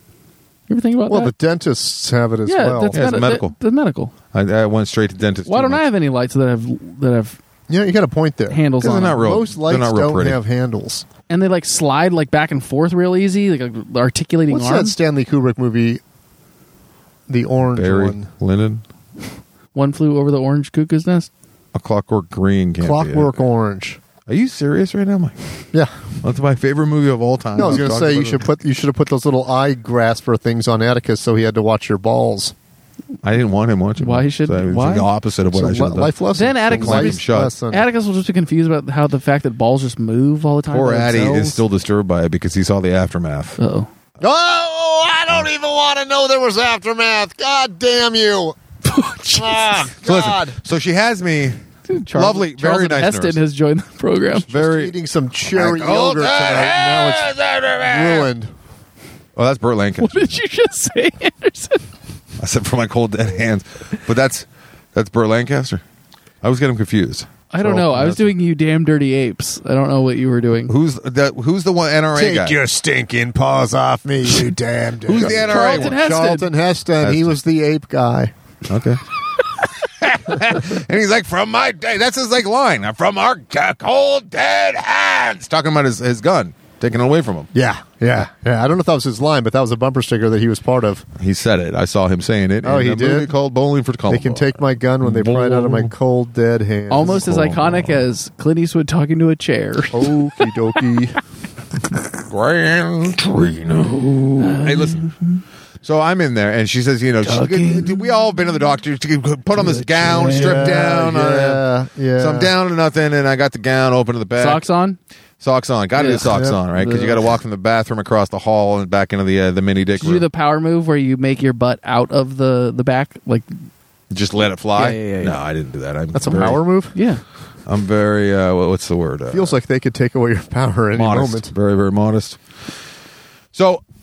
You ever think about Well, the that? dentists have it as yeah, well. that's Yeah, it's medi- medical. that- that's medical. I, I went straight to dentist. Why too, don't I like, have any lights that have that have yeah, you got a point there. handles 'Cause on? they're not them? real- Most they're lights not real don't pretty. have handles. and they like slide like back and forth real easy, like, like articulating What's that arms. Stanley Kubrick movie? The orange Barry one. Lennon, One flew over the orange cuckoo's nest. A Clockwork Green. Can't be it. Clockwork Orange. Are you serious right now, Mike? Yeah. That's my favorite movie of all time. No, I was I'm going to talking say you about should it. put you should have put those little eye grasper things on Atticus, so he had to watch your balls. I didn't want him watching. Why it. should- So it was why? The opposite of what So I li- should have done. life lesson. Then Atticus Life would be- Shut. lesson. Atticus was just too confused about how the fact that balls just move all the time. Poor by Addy themselves. Uh, is still disturbed by it because he saw the aftermath. Uh-oh. Oh, I don't even want to know there was aftermath. God damn you! Ah, so, listen, God. so she has me. Charles- Lovely, Charles very and nice Heston nurse. has joined the program. Very. eating some cherry Like, oh, yogurt that tonight. Now it's ruined. Oh, that's Burt What Lancaster. did you just say, Anderson? I said for my cold dead hands, but that's that's Burt Lancaster. I was getting confused. I don't Charles know. I was Heston. doing you damn dirty apes. I don't know what you were doing. Who's that? Who's the one NRA guy? stinking paws off me, you damn. Who's the NRA? Charlton one? Heston. Charlton Heston. He Heston. was the ape guy. Okay. and he's like, from my day. That's his like line. "I'm From our c- cold dead hands. Talking about his, his gun, taken away from him. Yeah, yeah, yeah. I don't know if that was his line, but that was a bumper sticker that he was part of. He said it. I saw him saying it. Oh, in he a movie did? called Bowling for Columbine. They can take my gun when they pry it out of my cold dead hands. Almost as Cool. iconic as Clint Eastwood talking to a chair. Okie dokie. Grand Trino. Hey, listen. So I'm in there, and she says, "You know, she, Talking. we all been to the doctor. She could Put on this gown, strip down. uh, Yeah, yeah. So I'm down to nothing, and I got the gown open to the back. Socks on? Socks on. Got to Yeah. do socks Yeah. on, right? Because you got to walk from the bathroom across the hall and back into the uh, the mini dick Did you do room. the power move where you make your butt out of the, the back? Like, Just let it fly. Yeah, yeah, yeah, No, yeah. I didn't do that. I'm That's a very, power move. yeah. I'm very. Uh, what- what's the word? Uh, Feels like they could take away your power any modest, moment. very very modest. So,